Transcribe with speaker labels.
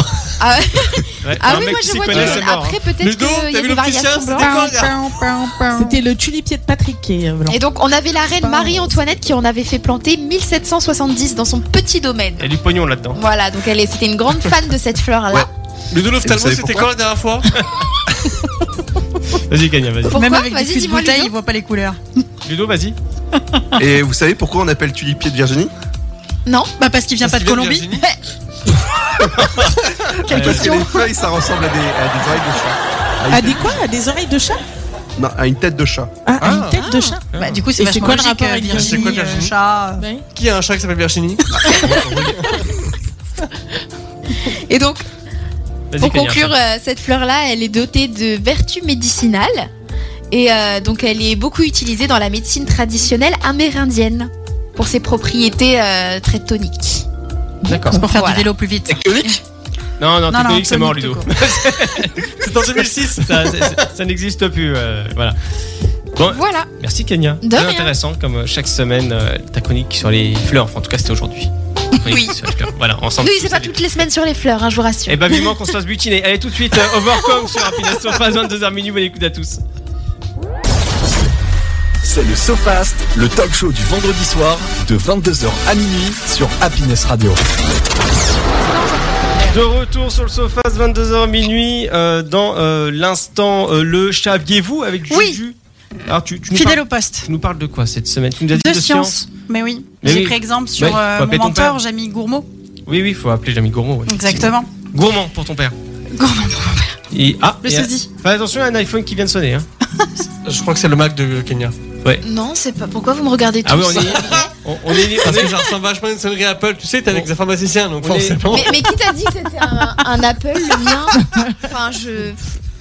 Speaker 1: Ah,
Speaker 2: Ouais,
Speaker 1: ah
Speaker 2: un
Speaker 1: oui,
Speaker 2: mec
Speaker 1: moi
Speaker 2: qui
Speaker 1: je
Speaker 2: s'y
Speaker 1: vois du
Speaker 2: connaît,
Speaker 1: jaune.
Speaker 2: c'est mort, hein.
Speaker 1: Après, peut-être
Speaker 3: Ludo,
Speaker 1: qu'il y
Speaker 3: t'as
Speaker 1: a
Speaker 3: vu le
Speaker 1: des
Speaker 3: petit
Speaker 1: variations
Speaker 3: chien,
Speaker 1: blanches.
Speaker 4: C'était le tulipier de Patrick qui est euh, blanc.
Speaker 1: Et donc, on avait la reine Marie-Antoinette qui en avait fait planter 1770 dans son petit domaine.
Speaker 2: Il y a du pognon là-dedans.
Speaker 1: Voilà, donc elle est- c'était une grande fan de cette fleur-là.
Speaker 5: Ouais.
Speaker 3: Ludo
Speaker 5: Et vous
Speaker 3: l'ophtalmo,
Speaker 5: savez
Speaker 3: c'était
Speaker 5: pourquoi
Speaker 3: quand la dernière fois
Speaker 2: Vas-y, Kanya, vas-y.
Speaker 1: Pourquoi
Speaker 6: Même avec des
Speaker 1: Vas-y,
Speaker 6: fûts de
Speaker 1: dis-moi,
Speaker 6: bouteille,
Speaker 1: Ludo.
Speaker 6: il voit pas les couleurs.
Speaker 2: Ludo, vas-y.
Speaker 5: Et vous savez pourquoi on appelle tulipier de Virginie
Speaker 1: Non
Speaker 6: Bah, parce qu'il vient pas de Colombie.
Speaker 5: Parce que les feuilles, ça ressemble à des, à des oreilles de chat. À,
Speaker 4: À
Speaker 5: une-
Speaker 4: Ah, des quoi À des oreilles de chat
Speaker 5: non, à une tête de chat.
Speaker 4: Ah, à une tête de chat
Speaker 6: Bah, du coup, c'est
Speaker 4: Et c'est
Speaker 6: vachement
Speaker 4: quoi le
Speaker 6: logique,
Speaker 4: rapport avec
Speaker 6: euh,
Speaker 4: Virginie
Speaker 3: C'est quoi,
Speaker 6: euh,
Speaker 3: Virginie
Speaker 6: chat, euh.
Speaker 4: Ouais.
Speaker 3: Qui a un chat qui s'appelle Virginie
Speaker 1: Et donc,
Speaker 2: Vas-y,
Speaker 1: pour
Speaker 2: Kanya,
Speaker 1: conclure, euh, cette fleur-là, elle est dotée de vertus médicinales. Et euh, donc, elle est beaucoup utilisée dans la médecine traditionnelle amérindienne pour ses propriétés euh, très toniques.
Speaker 2: D'accord.
Speaker 6: C'est pour faire
Speaker 1: Voilà.
Speaker 6: du vélo plus vite.
Speaker 2: Non, non,
Speaker 6: Non, non,
Speaker 2: Tectonic, c'est
Speaker 6: Tonic,
Speaker 2: mort,
Speaker 6: tout
Speaker 2: Ludo.
Speaker 6: court.
Speaker 3: C'est en 2006
Speaker 2: ça ça- ça n'existe plus. euh, voilà. Bon,
Speaker 1: Voilà.
Speaker 2: merci Kenya.
Speaker 1: De
Speaker 2: Très
Speaker 1: rien.
Speaker 2: intéressant, comme euh, chaque semaine, euh, ta chronique sur les fleurs. Enfin, en tout cas, c'était aujourd'hui.
Speaker 1: Oui.
Speaker 2: Sur les fleurs. Voilà, ensemble.
Speaker 1: Oui, c'est pas toutes les semaines sur les fleurs, hein, je vous rassure.
Speaker 2: Et bah, vivement qu'on se fasse butiner. Allez, tout de suite, euh, Overcome sur Happiness Sofa, 22h minuit. Bonne écoute à tous.
Speaker 7: C'est le SoFast, le talk show du vendredi soir de 22h à minuit sur Happiness Radio.
Speaker 2: De retour sur le sofa, 22h minuit, euh, dans euh, l'instant euh, le chaviez-vous avec Juju.
Speaker 6: Oui.
Speaker 2: Alors, tu, tu nous
Speaker 6: Fidèle
Speaker 2: parles-
Speaker 6: au poste.
Speaker 2: tu nous parles de quoi cette semaine Tu nous as dit
Speaker 6: De
Speaker 2: de
Speaker 6: science. Mais oui.
Speaker 2: Mais
Speaker 6: J'ai
Speaker 2: oui.
Speaker 6: pris exemple sur
Speaker 2: Ouais,
Speaker 6: euh,
Speaker 2: faut
Speaker 6: mon
Speaker 2: appeler ton père.
Speaker 6: mentor, Jamie Gourmaud.
Speaker 2: Oui, oui, il faut appeler Jamie Gourmand. ouais.
Speaker 6: Exactement.
Speaker 2: Gourmand pour ton père.
Speaker 6: Gourmand pour mon père.
Speaker 2: Et, ah,
Speaker 6: Le
Speaker 2: et-
Speaker 6: sosie.
Speaker 2: Fais attention, il y a un iPhone qui vient de sonner. Hein.
Speaker 3: Je crois que c'est le Mac de Kenya.
Speaker 1: Non, c'est pas. Pourquoi vous me regardez tous
Speaker 2: ben. Ah oui, on est. On, on est, on
Speaker 3: Parce
Speaker 2: est-
Speaker 3: que ça ressemble vachement à une sonnerie Apple, tu sais, t'es avec un pharmacien, donc
Speaker 2: On est-
Speaker 3: forcément.
Speaker 1: mais, mais qui t'a dit que c'était un, un Apple, le mien Enfin, je.